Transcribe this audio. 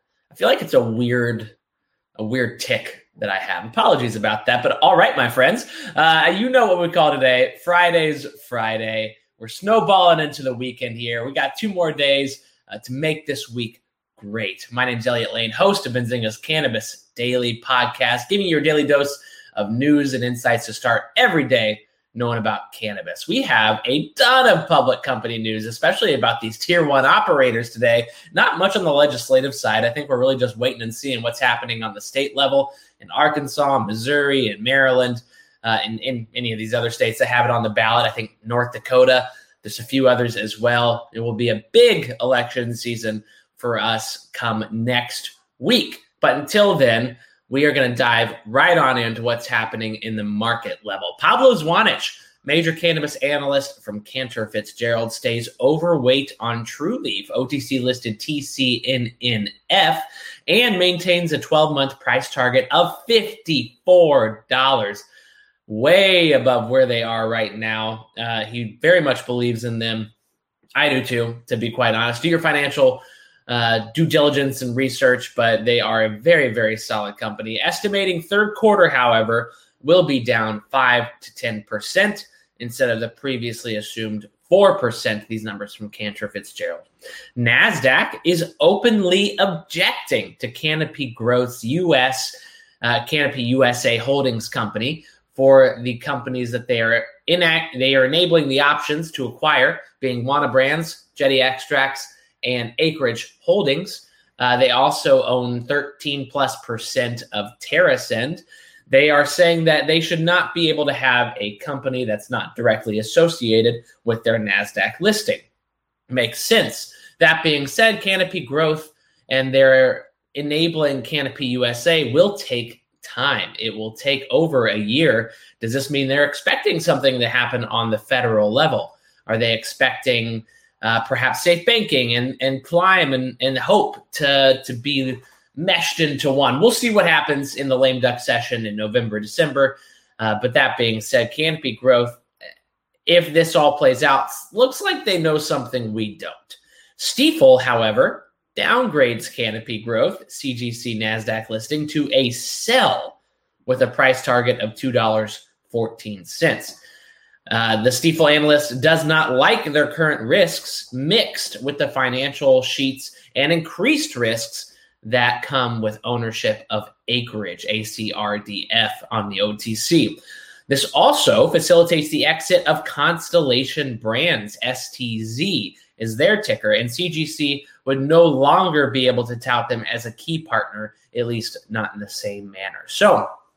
I feel like it's a weird, a weird tick that I have. Apologies about that, but all right, my friends. Uh, you know what we call today. Friday's Friday. We're snowballing into the weekend here. We got two more days uh, to make this week great. My name's Elliot Lane, host of Benzinga's Cannabis Daily Podcast, giving you your daily dose of news and insights to start every day knowing about cannabis. We have a ton of public company news, especially about these tier one operators today. Not much on the legislative side. I think we're really just waiting and seeing what's happening on the state level in Arkansas, Missouri, and Maryland, uh, and in any of these other states that have it on the ballot. I think North Dakota. There's a few others as well. It will be a big election season for us come next week. But until then, we are going to dive right on into what's happening in the market level. Pablo Zuanic, major cannabis analyst from Cantor Fitzgerald, stays overweight on Trulieve, OTC listed TCNNF, and maintains a 12 month price target of $54 way above where they are right now. Uh, he very much believes in them. I do too, to be quite honest. Do your financial uh, due diligence and research, but they are a very, very solid company. Estimating third quarter, however, will be down 5 to 10% instead of the previously assumed 4%, these numbers from Cantor Fitzgerald. NASDAQ is openly objecting to Canopy Growth's U.S. Uh, Canopy USA Holdings Company for the companies that they are inact they are enabling the options to acquire, being Wana Brands, Jetty Extracts, and Acreage Holdings. Uh, they also own 13 plus percent of TerrAscend. They are saying that they should not be able to have a company that's not directly associated with their NASDAQ listing. Makes sense. That being said, Canopy Growth and their enabling Canopy USA will take time. It will take over a year. Does this mean they're expecting something to happen on the federal level? Are they expecting uh, perhaps safe banking and and climb and, and hope to to be meshed into one. We'll see what happens in the lame duck session in November, December. Uh, but that being said, Canopy Growth, if this all plays out, looks like they know something we don't. Stifel, however, downgrades Canopy Growth CGC Nasdaq listing to a sell with a price target of two dollars fourteen cents. Uh, the Stifel analyst does not like their current risks mixed with the financial sheets and increased risks that come with ownership of acreage, ACRDF, on the OTC. This also facilitates the exit of Constellation Brands, STZ is their ticker, and CGC would no longer be able to tout them as a key partner, at least not in the same manner. So,